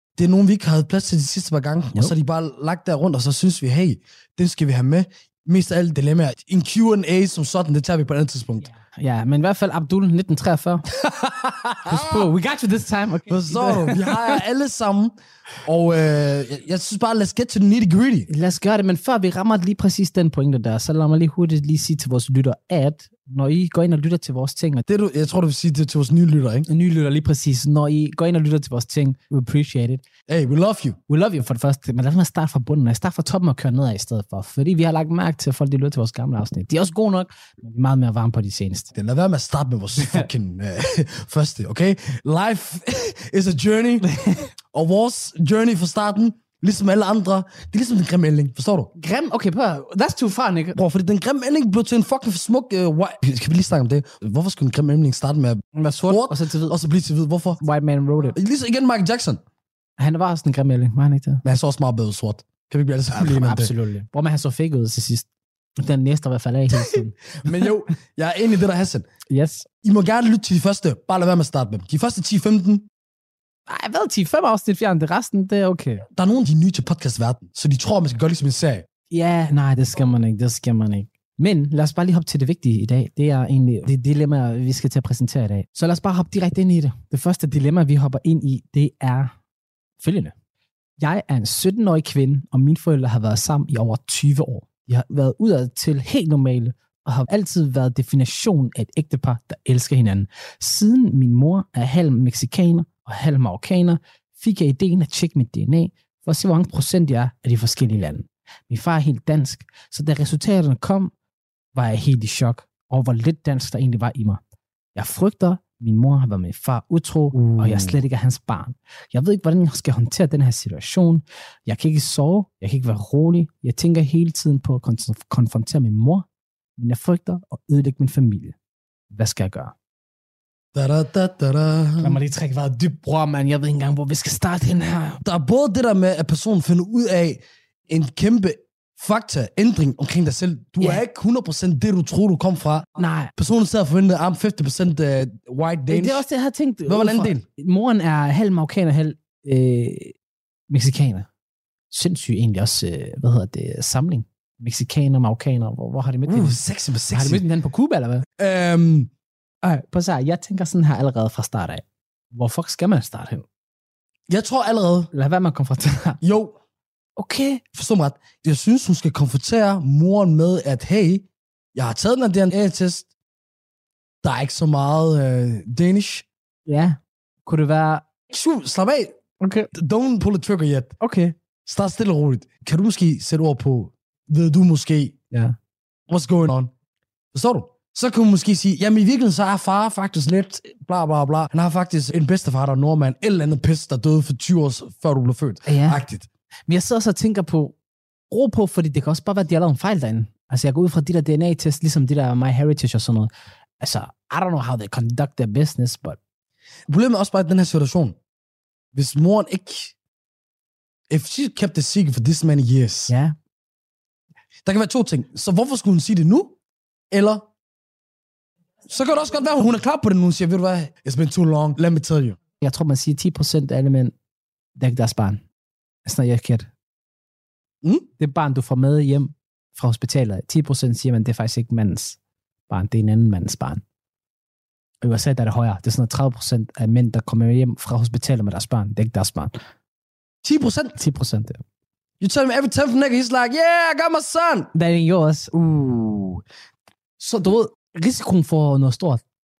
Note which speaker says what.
Speaker 1: Det er nogen, vi ikke havde plads til de sidste par gange,
Speaker 2: Jo.
Speaker 1: og så er de bare lagt der rundt, og så synes vi, hey, den skal vi have med. Mest af alle dilemmaer. En Q&A som sådan, det tager vi på et andet tidspunkt. Yeah.
Speaker 2: Ja, men i hvert fald Abdul 1943. Husk på, we got you this time. Okay.
Speaker 1: Forstår du? Vi har jer alle sammen. Og øh, jeg, jeg synes bare, let's get to the nitty gritty.
Speaker 2: Lad os gøre det, men før vi rammer lige præcis den pointe der, så lad mig lige hurtigt lige sige til vores lytter, at når I går ind og lytter til vores ting, og
Speaker 1: Det du, jeg tror, du vil sige det til vores nye lytter, ikke?
Speaker 2: nye lytter lige præcis, når I går ind og lytter til vores ting, we appreciate it.
Speaker 1: Hey, we love you.
Speaker 2: We love you for det første, men lad os nu starte fra bunden af. Start fra toppen og køre nedad i stedet for. Fordi vi har lagt mærke til, at folk de lytter til vores gamle afsnit. De er også gode nok, men vi er meget mere varme på de seneste.
Speaker 1: Den lad være med at starte med vores fucking øh, første, okay? Life is a journey, og vores journey fra starten, ligesom alle andre, det er ligesom den grimme ælling, forstår du?
Speaker 2: Grim? Okay, prøv. at- That's too far, Nick.
Speaker 1: Bror, fordi den grimme ælling blev til en fucking smuk... Øh, whi- kan vi lige snakke om det? Hvorfor skulle en grim ælling starte med at
Speaker 2: Den var sort,
Speaker 1: Sort.
Speaker 2: og så til hvid.
Speaker 1: også blive til hvid? Hvorfor?
Speaker 2: White man wrote it.
Speaker 1: Ligesom igen Michael Jackson,
Speaker 2: Han var også en grim ælling, var han ikke det?
Speaker 1: men han så også meget bedre sort. Kan vi ikke blive alle sammen enige om det?
Speaker 2: Absolut. Hvor man han så fik ud til sidst. Den næste var faldet af hele tiden.
Speaker 1: Men jo, jeg er enig i det der, Hassan.
Speaker 2: Yes.
Speaker 1: I må gerne lytte til de første. Bare lad være med at starte med dem. De første 10-15,
Speaker 2: Ej, hvad? 10-5 afsnit fjern, det resten, det er okay.
Speaker 1: der er nogen, de er nye til podcastverden, så de tror, man skal gøre ligesom en serie.
Speaker 2: Ja, nej, det skal man ikke, det skal man ikke. Men lad os bare lige hoppe til det vigtige i dag. Det er egentlig det dilemma, vi skal til at præsentere i dag. Så lad os bare hoppe direkte ind i det. Det første dilemma, vi hopper ind i, det er følgende. Jeg er en 17-årig kvinde, og mine forældre har været sammen i over 20 år. De har været udad til helt normale, og har altid været definitionen af et ægtepar, der elsker hinanden. Siden min mor er halv meksikaner og halv marokkaner, fik jeg ideen at tjekke mit DNA, for at se, hvor mange procent jeg er af de forskellige lande. Min far er helt dansk, så da resultaterne kom, var jeg helt i chok over, hvor lidt dansk der egentlig var i mig. Jeg frygter, min mor har været min far utro, uh. og jeg slet ikke er hans barn. Jeg ved ikke, hvordan jeg skal håndtere den her situation. Jeg kan ikke sove, jeg kan ikke være rolig. Jeg tænker hele tiden på at kon- konfrontere min mor, men jeg frygter at ødelægge min familie. Hvad skal jeg gøre?
Speaker 1: Da, da, da, da, da.
Speaker 2: mig lige trække vejret dybt, bror, mand. Jeg ved ikke engang, hvor vi skal starte den her.
Speaker 1: der er både det der med, at personen finder ud af en kæmpe fakta, ændring omkring dig selv. Du
Speaker 2: Ja.
Speaker 1: yeah. er ikke 100% det, du tror, du kom fra.
Speaker 2: Nej,
Speaker 1: Personen sidder og forventer, at I'm 50% øh, white
Speaker 2: Det,
Speaker 1: Danish.
Speaker 2: det er også det, jeg havde tænkt.
Speaker 1: Hvad var den anden
Speaker 2: Hvorfor- Moren er halv marokkaner, halv øh, meksikaner. Sindssygt egentlig også, øh, hvad hedder det, samling. Meksikaner, marokkaner, hvor, hvor har de mødt
Speaker 1: uh,
Speaker 2: hinanden?
Speaker 1: sexy med
Speaker 2: Har
Speaker 1: sexy.
Speaker 2: de mødt hinanden på Cuba, eller hvad?
Speaker 1: Øhm,
Speaker 2: Ej, prøv så, jeg tænker sådan her allerede fra start af. Hvor fuck skal man starte hen?
Speaker 1: jeg tror allerede,
Speaker 2: Lad være med at konfrontere.
Speaker 1: jo,
Speaker 2: Okay.
Speaker 1: forstå mig ret. Jeg synes, hun skal konfrontere moren med, at hey, jeg har taget den her DNA-test. Der er ikke så meget øh, Danish.
Speaker 2: Ja. Kunne det være...
Speaker 1: Shoo, slap af.
Speaker 2: Okay.
Speaker 1: Don't pull the trigger yet.
Speaker 2: Okay.
Speaker 1: Start stille og roligt. Kan du måske sætte ord på, ved du måske,
Speaker 2: Ja.
Speaker 1: what's going on? Forstår du? Så kunne man måske sige, jamen i virkeligheden så er far faktisk lidt bla bla bla. Han har faktisk en bedstefar, der er nordmand. Et eller andet pis, der døde for 20 år før du blev født.
Speaker 2: Ja.
Speaker 1: Agtigt.
Speaker 2: Men jeg sidder også og tænker på, ro på, fordi det kan også bare være, at de har lavet en fejl derinde. Altså, jeg går ud fra de der DNA-test, ligesom de der MyHeritage og sådan noget. Altså, I don't know how they conduct their business, but
Speaker 1: Problemet er også bare i den her situation. Hvis moren ikke... If she kept the secret for this many years.
Speaker 2: ja.
Speaker 1: Der kan være to ting. Så hvorfor skulle hun sige det nu? Eller... Så kan det også godt være, at hun er klar på det nu. Hun siger, ved du hvad? It's been too long. Let me tell you.
Speaker 2: Jeg tror, man siger 10% af alle mænd, det er ikke deres barn. Sådan jeg kan.
Speaker 1: Mm?
Speaker 2: Det barn, du får med hjem fra hospitalet, 10% siger man, det er faktisk ikke mandens barn, det er en anden mands barn. I USA der er det højere. Det er sådan noget 30% af mænd, der kommer hjem fra hospitalet med deres barn. Det er ikke deres barn.
Speaker 1: 10 procent.
Speaker 2: 10% ja.
Speaker 1: You tell me every 10th nigga, he's like, yeah, I got my son.
Speaker 2: Den er yours. Uh. Så du ved, risikoen for noget stort,